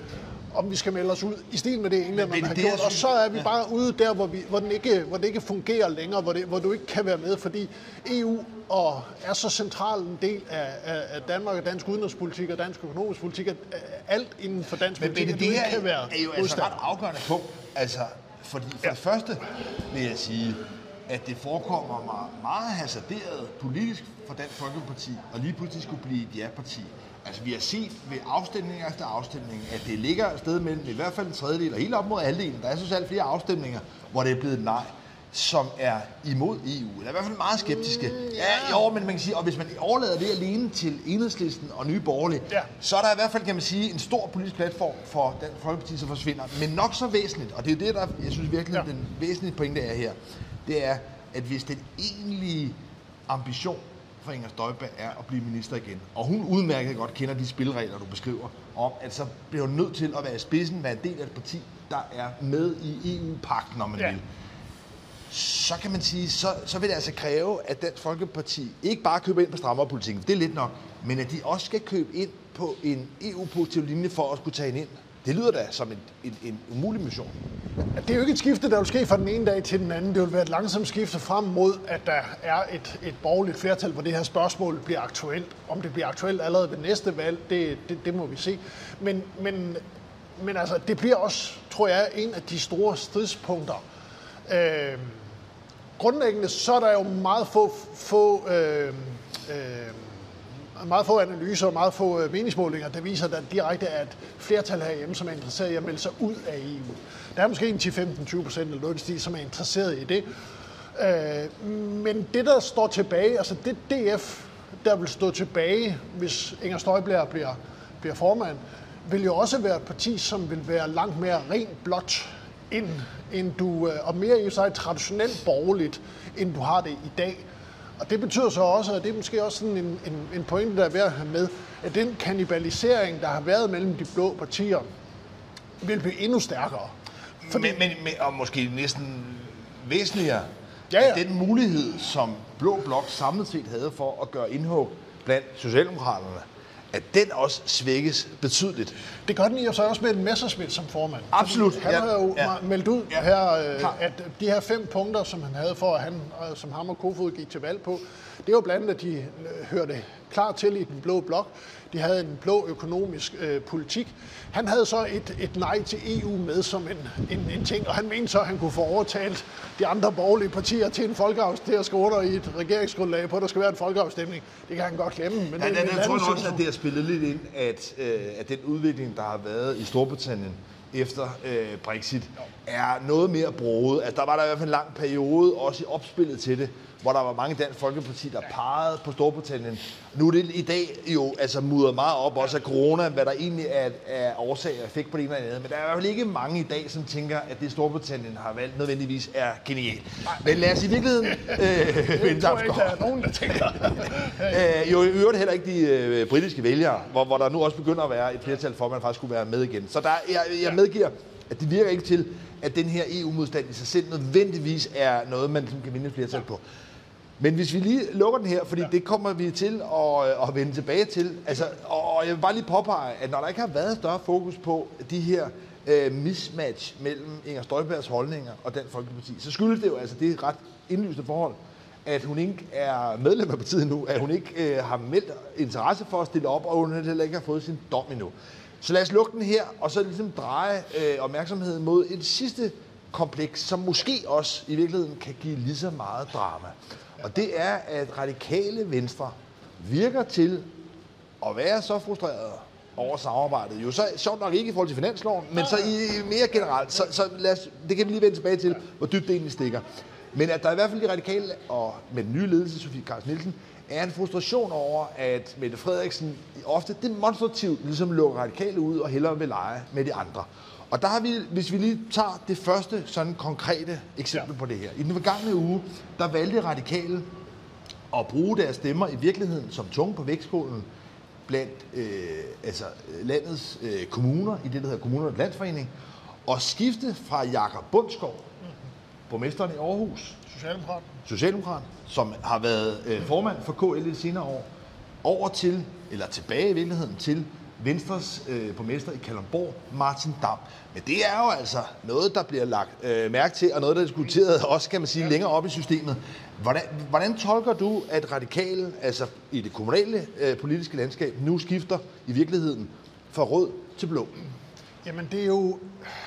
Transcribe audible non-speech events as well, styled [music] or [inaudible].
om vi skal melde os ud, i stil med det, Men englænderne det har gjort. det, jeg Og så er vi ja. bare ude der, hvor, vi, hvor, den ikke, hvor det ikke fungerer længere, hvor, det, hvor du ikke kan være med, fordi EU og er så central en del af, af, Danmark og dansk udenrigspolitik og dansk økonomisk politik, at alt inden for dansk Men politik, at du det ikke kan være er jo altså modstander. ret afgørende punkt. Altså, fordi for ja. det første vil jeg sige, at det forekommer mig meget hasarderet politisk for Dansk Folkeparti, og lige pludselig skulle blive et ja-parti. Altså, vi har set ved afstemning efter afstemning, at det ligger et sted mellem i hvert fald en tredjedel og helt op mod halvdelen. Der er så selv flere afstemninger, hvor det er blevet et nej som er imod EU, eller i hvert fald meget skeptiske. Ja, jo, men man kan sige, og hvis man overlader det alene til Enhedslisten og Nye Borgerlige, Ja. så er der i hvert fald, kan man sige, en stor politisk platform for Dansk Folkeparti, som forsvinder. Men nok så væsentligt, og det er det, der, jeg synes virkelig, ja. den væsentlige pointe er her, det er, at hvis den egentlige ambition for Inger Støjberg er at blive minister igen, og hun udmærket godt kender de spilregler, du beskriver, om at så bliver hun nødt til at være i spidsen, være en del af et parti, der er med i EU-pakten, om man Ja. vil så kan man sige, så, så vil det altså kræve, at Dansk Folkeparti ikke bare køber ind på strammerpolitikken, det er lidt nok, men at de også skal købe ind på en EU-positiv linje for at skulle tage hende ind. Det lyder da som en, en, en umulig mission. Det er jo ikke et skifte, der vil ske fra den ene dag til den anden. Det vil være et langsomt skifte frem mod, at der er et, et borgerligt flertal, hvor det her spørgsmål bliver aktuelt. Om det bliver aktuelt allerede ved næste valg, det, det, det må vi se. Men, men, men altså, det bliver også, tror jeg, en af de store stridspunkter. Øh, grundlæggende så er der jo meget få, få øh, øh, meget få analyser og meget få øh, meningsmålinger, der viser der direkte, at flertal herhjemme, som er interesseret i at melde sig ud af EU. Der er måske en 10-15-20 procent eller noget, som er interesseret i det. Øh, men det, der står tilbage, altså det DF, der vil stå tilbage, hvis Inger Støjberg bliver, bliver formand, vil jo også være et parti, som vil være langt mere rent blot, end, end du, øh, og mere i sig traditionelt borgerligt, end du har det i dag. Og det betyder så også, og det er måske også sådan en, en, en pointe, der er værd at have med, at den kannibalisering, der har været mellem de blå partier, vil blive endnu stærkere. Fordi... Men, men, men, og måske næsten væsentligere, Ja, ja. den mulighed, som Blå Blok samlet set havde for at gøre indhug blandt Socialdemokraterne, at den også svækkes betydeligt. Det gør den i og sig også med en Messerschmidt som formand. Absolut, Han ja, har jo ja. meldt ud Ja, her, øh, at de her fem punkter, som han havde for, at han, øh, som ham og Kofod gik til valg på, det var blandt andet, at de øh, hørte klar til i den blå blok. De havde en blå økonomisk øh, politik. Han havde så et, et nej til EU med som en, en, en ting, og han mente så, at han kunne få overtalt de andre borgerlige partier til en folkeafstemning, at skrive under i et regeringsgrundlag på, at der skal være en folkeafstemning. Det kan han godt glemme. Men Ja, det der, er der tror jeg også, at det har spillet lidt ind, at, øh, at den udvikling, der har været i Storbritannien efter øh, Brexit, er noget mere broget. Altså, der var der i hvert fald en lang periode, også i opspillet til det, hvor der var mange dansk folkeparti, der pegede på Storbritannien. Nu er det i dag jo altså mudret meget op, også af corona, hvad der egentlig er, er årsag og effekt på det ene eller andet. Men der er i hvert fald ikke mange i dag, som tænker, at det Storbritannien har valgt nødvendigvis er genialt. Men lad os i virkeligheden... [laughs] Øh, Det tror jeg ikke, der er nogen, der tænker. [laughs] Øh, jo i øvrigt heller ikke de øh, britiske vælgere, hvor, hvor der nu også begynder at være et flertal for, at man faktisk skulle være med igen. Så der, jeg, jeg medgiver, at det virker ikke til, at den her EU-modstand i sig selv nødvendigvis er noget, man ligesom kan vinde et flertal på. Men hvis vi lige lukker den her, fordi ja. det kommer vi til at, at vende tilbage til. Altså, og og jeg vil bare lige påpege, at når der ikke har været større fokus på de her øh, mismatch mellem Inger Støjbergs holdninger og Dansk Folkeparti, så skyldes det jo altså det ret indlysende forhold, at hun ikke er medlem af partiet nu, at hun ikke øh, har meldt interesse for at stille op, og hun heller ikke har fået sin dom endnu. Så lad os lukke den her, og så ligesom dreje øh, opmærksomheden mod et sidste kompleks, som måske også i virkeligheden kan give lige så meget drama. Og det er, at radikale venstre virker til at være så frustreret over samarbejdet. Jo så sjovt nok ikke i forhold til finansloven, men så i mere generelt. Så, så lad os, det kan vi lige vende tilbage til, hvor dybt det egentlig stikker. Men at der i hvert fald de radikale, og med den nye ledelse, Sofie Carsten Nielsen, er en frustration over, at Mette Frederiksen ofte demonstrativt ligesom lukker radikale ud og hellere vil lege med de andre. Og der har vi, hvis vi lige tager det første sådan konkrete eksempel ja. på det her. I den forgangne uge, der valgte radikale at bruge deres stemmer i virkeligheden som tunge på vægtskålen blandt øh, altså, landets øh, kommuner, i det, der hedder Kommunernes Landsforening, og skifte fra Jakob Bundsgaard, borgmesteren i Aarhus, Socialdemokrat. Socialdemokrat, som har været øh, formand for KL i de senere år, over til, eller tilbage i virkeligheden til Venstres øh, borgmester i Kalundborg, Martin Dam. Men det er jo altså noget, der bliver lagt øh, mærke til, og noget, der er diskuteret også, kan man sige, længere op i systemet. Hvordan, hvordan tolker du, at radikale, altså i det kommunale øh, politiske landskab, nu skifter i virkeligheden fra rød til blå? Jamen det er jo